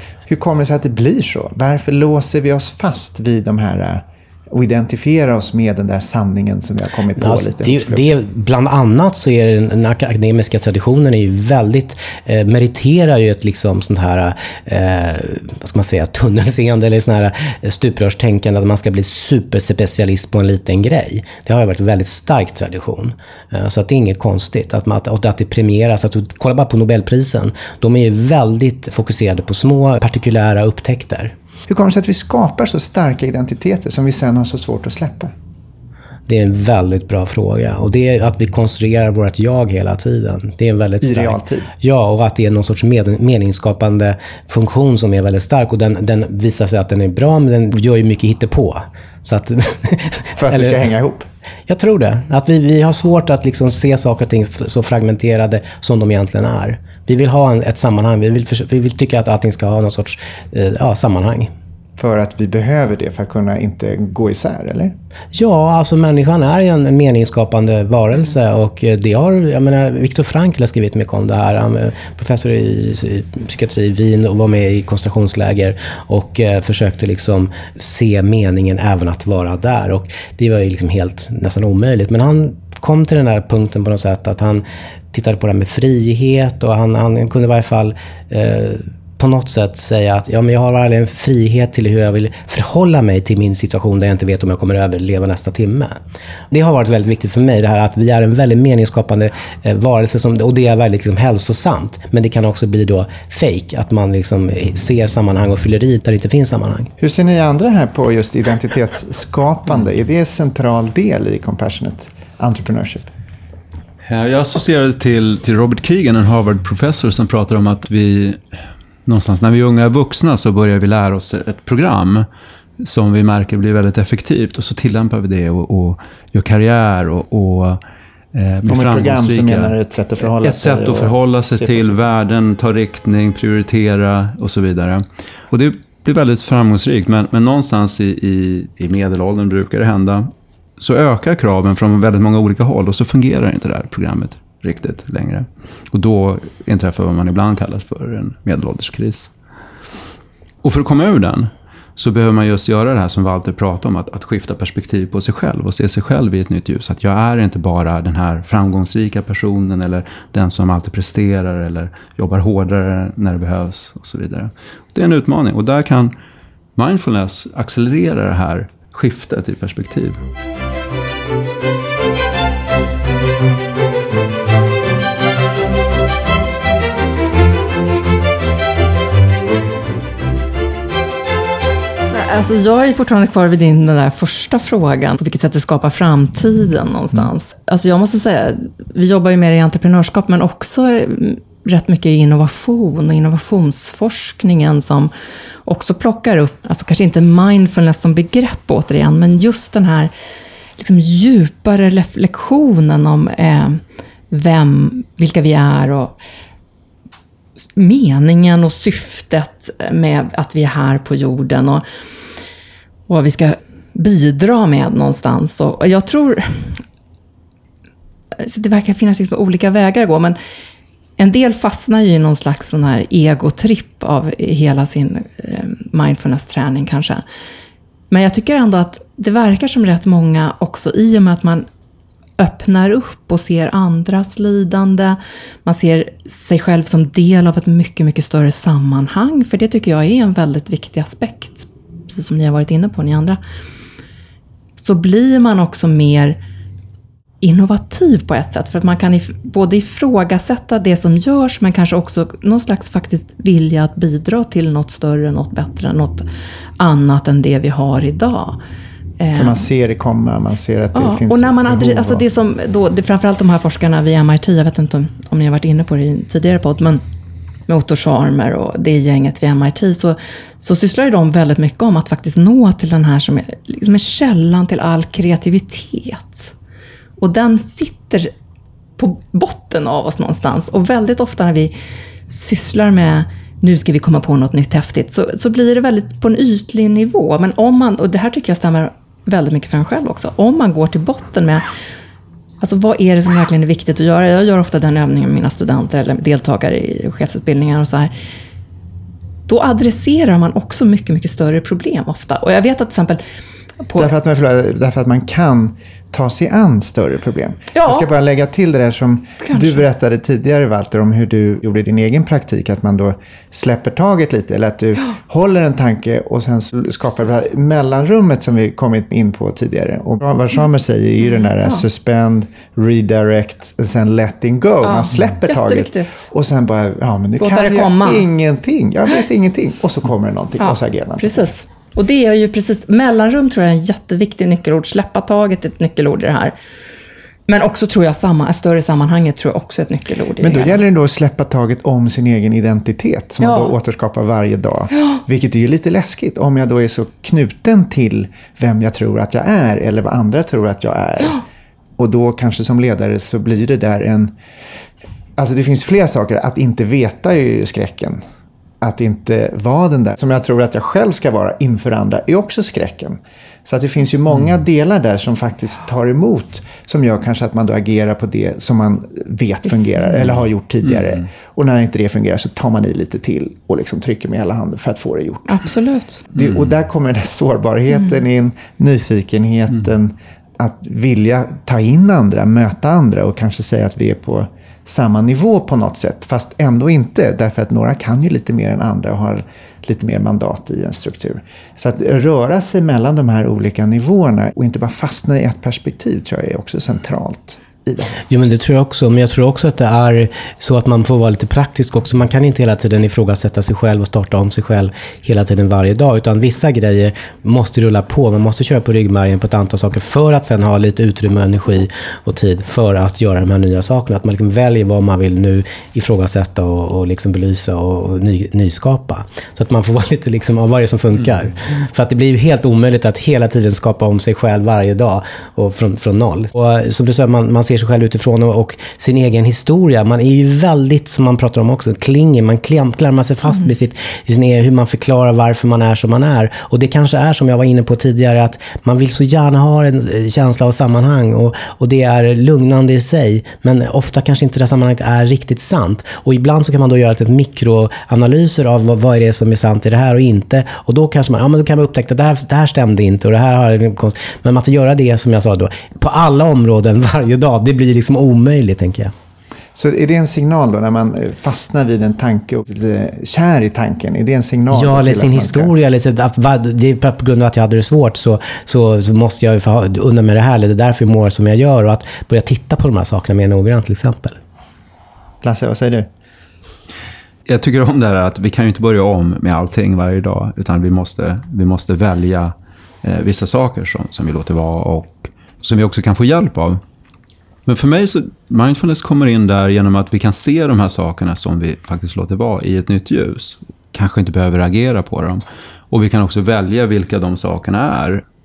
Hur kommer det sig att det blir så? Varför låser vi oss fast vid de här äh, och identifiera oss med den där sanningen som vi har kommit på alltså, lite. Det, det, bland annat så är den, den akademiska traditionen är ju väldigt, eh, meriterar ju ett liksom sånt här, eh, vad ska man säga, tunnelseende eller sån här eh, stuprörstänkande att man ska bli superspecialist på en liten grej. Det har ju varit en väldigt stark tradition. Eh, så att det är inget konstigt att, man, att, att det premieras. Att, kolla bara på Nobelprisen. De är ju väldigt fokuserade på små partikulära upptäckter. Hur kommer det sig att vi skapar så starka identiteter som vi sen har så svårt att släppa? Det är en väldigt bra fråga. Och det är att vi konstruerar vårt jag hela tiden. Det är en väldigt stark... I realtid? Ja, och att det är någon sorts med, meningsskapande funktion som är väldigt stark. Och den, den visar sig att den är bra, men den gör ju mycket hittepå. Så att, För att eller, det ska hänga ihop? Jag tror det. Att vi, vi har svårt att liksom se saker och ting så fragmenterade som de egentligen är. Vi vill ha en, ett sammanhang. Vi vill, vi vill tycka att allting ska ha någon sorts eh, ja, sammanhang. För att vi behöver det för att kunna inte gå isär, eller? Ja, alltså människan är ju en meningsskapande varelse och det har, jag menar, Viktor Frankl har skrivit mycket om det här. Han är professor i, i psykiatri i Wien och var med i koncentrationsläger och eh, försökte liksom se meningen även att vara där. Och det var ju liksom helt nästan omöjligt. Men han kom till den här punkten på något sätt att han tittade på det här med frihet och han, han kunde i varje fall eh, på något sätt säga att ja, men jag har verkligen frihet till hur jag vill förhålla mig till min situation där jag inte vet om jag kommer att överleva nästa timme. Det har varit väldigt viktigt för mig, det här att vi är en väldigt meningsskapande eh, varelse som, och det är väldigt liksom, hälsosamt. Men det kan också bli då fake, att man liksom ser sammanhang och fyller i där det inte finns sammanhang. Hur ser ni andra här på just identitetsskapande? Är det en central del i compassionate entrepreneurship? Jag associerade till, till Robert Keegan, en Harvard-professor som pratar om att vi någonstans när vi är unga vuxna så börjar vi lära oss ett program som vi märker blir väldigt effektivt och så tillämpar vi det och, och gör karriär och, och eh, blir Om ett program så menar du ett sätt att förhålla ett sig Ett sätt att förhålla sig till världen, ta riktning, prioritera och så vidare. Och det blir väldigt framgångsrikt men, men någonstans i, i, i medelåldern brukar det hända så ökar kraven från väldigt många olika håll och så fungerar inte det här programmet riktigt längre. Och då inträffar vad man ibland kallar för en medelålderskris. Och för att komma ur den så behöver man just göra det här som Walter pratade om, att, att skifta perspektiv på sig själv och se sig själv i ett nytt ljus. Att jag är inte bara den här framgångsrika personen eller den som alltid presterar eller jobbar hårdare när det behövs och så vidare. Det är en utmaning och där kan mindfulness accelerera det här skiftet i perspektiv. Alltså jag är fortfarande kvar vid din den där första frågan. På vilket sätt det skapar framtiden någonstans. Alltså jag måste säga, vi jobbar ju mer i entreprenörskap, men också eh, rätt mycket i innovation och innovationsforskningen som också plockar upp, alltså kanske inte mindfulness som begrepp återigen, men just den här liksom djupare reflektionen om eh, vem, vilka vi är och meningen och syftet med att vi är här på jorden. Och och vad vi ska bidra med någonstans. Och jag tror... Så det verkar finnas liksom olika vägar att gå, men en del fastnar ju i någon slags sån här egotripp av hela sin eh, mindfulness-träning kanske. Men jag tycker ändå att det verkar som rätt många också, i och med att man öppnar upp och ser andras lidande. Man ser sig själv som del av ett mycket, mycket större sammanhang. För det tycker jag är en väldigt viktig aspekt precis som ni har varit inne på, ni andra, så blir man också mer innovativ på ett sätt. För att man kan if både ifrågasätta det som görs, men kanske också någon slags faktiskt vilja att bidra till något större, något bättre, något annat än det vi har idag. För man ser det komma, man ser att det ja, finns och när man behov alltså det som då, det, framförallt de här forskarna vid MIT, jag vet inte om, om ni har varit inne på det i en tidigare podd, men med Otto Scharmer och det gänget vid MIT, så, så sysslar de väldigt mycket om att faktiskt nå till den här som är, liksom är källan till all kreativitet. Och den sitter på botten av oss någonstans. Och väldigt ofta när vi sysslar med nu ska vi komma på något nytt häftigt, så, så blir det väldigt på en ytlig nivå. Men om man, och det här tycker jag stämmer väldigt mycket för en själv också, om man går till botten med Alltså vad är det som verkligen är viktigt att göra? Jag gör ofta den övningen med mina studenter eller deltagare i chefsutbildningar och så här. Då adresserar man också mycket, mycket större problem ofta. Och jag vet att till exempel... På... Därför, att, därför att man kan ta sig an större problem. Ja. Jag ska bara lägga till det där som Kanske. du berättade tidigare Walter om hur du gjorde din egen praktik. Att man då släpper taget lite eller att du ja. håller en tanke och sen skapar det här mellanrummet som vi kommit in på tidigare. Och vad Schamer säger är ju den där ja. suspend, redirect, sen letting go. Ja. Man släpper taget och sen bara, ja men nu Låta kan jag komma. ingenting. Jag vet ingenting. Och så kommer det någonting och så agerar man. Precis. Och det är ju precis, mellanrum tror jag är en jätteviktig nyckelord. Släppa taget är ett nyckelord i det här. Men också tror jag, samma, större sammanhanget tror jag också är ett nyckelord i Men då det gäller det då att släppa taget om sin egen identitet, som ja. man då återskapar varje dag. Ja. Vilket är lite läskigt, om jag då är så knuten till vem jag tror att jag är, eller vad andra tror att jag är. Ja. Och då kanske som ledare så blir det där en... Alltså det finns flera saker. Att inte veta är ju skräcken att inte vara den där som jag tror att jag själv ska vara inför andra är också skräcken. Så att det finns ju många mm. delar där som faktiskt tar emot som gör kanske att man då agerar på det som man vet fungerar eller har gjort tidigare. Mm. Och när inte det fungerar så tar man i lite till och liksom trycker med hela handen för att få det gjort. Absolut. Det, och där kommer den sårbarheten mm. in, nyfikenheten, mm. att vilja ta in andra, möta andra och kanske säga att vi är på samma nivå på något sätt, fast ändå inte, därför att några kan ju lite mer än andra och har lite mer mandat i en struktur. Så att röra sig mellan de här olika nivåerna och inte bara fastna i ett perspektiv tror jag är också centralt i det. Jo, men det tror jag också. Men jag tror också att det är så att man får vara lite praktisk också. Man kan inte hela tiden ifrågasätta sig själv och starta om sig själv hela tiden varje dag. Utan vissa grejer måste rulla på. Man måste köra på ryggmärgen på ett antal saker för att sen ha lite utrymme, energi och tid för att göra de här nya sakerna. Att man liksom väljer vad man vill nu ifrågasätta och, och liksom belysa och, och ny, nyskapa. Så att man får vara lite liksom, av vad det som funkar. Mm. För att det blir ju helt omöjligt att hela tiden skapa om sig själv varje dag och från, från noll. Och som du sa, man, man ser sig själv utifrån och, och, sin egen historia. Man är ju väldigt, som man pratar om också, klinger. Man klamrar sig fast mm. vid sitt, sin, e-, hur man förklarar varför man är som man är. Och det kanske är som jag var inne på tidigare, att man vill så gärna ha en eh, känsla av sammanhang och, och det är lugnande i sig. Men ofta kanske inte det sammanhanget är riktigt sant. Och ibland så kan man då göra ett mikroanalyser av vad, vad är det som är sant i det här och inte. Och då kanske man, ja, men då kan man upptäcka att det här, det här stämde inte och det här har en konst. Men att göra det, som jag sa då, på alla områden varje dag, det blir liksom omöjligt, tänker jag. Så är det en signal då när man eh, fastnar vid en tanke och blir kär i tanken? Är det en signal? Ja, eller sin historia. Liksom, det är på grund av att jag hade det svårt så, så, så måste jag undan med det här. Det är därför jag mår som jag gör. Och att börja titta på de här sakerna mer noggrant till exempel. Lasse, vad säger du? Jag tycker om det här att vi kan ju inte börja om med allting varje dag. Utan vi måste, vi måste välja eh, vissa saker som, som vi låter vara och som vi också kan få hjälp av. Men för mig så, mindfulness kommer in där genom att vi kan se de här sakerna som vi faktiskt låter vara i ett nytt ljus. Kanske inte behöver agera på dem. Och vi kan också välja vilka de sakerna är.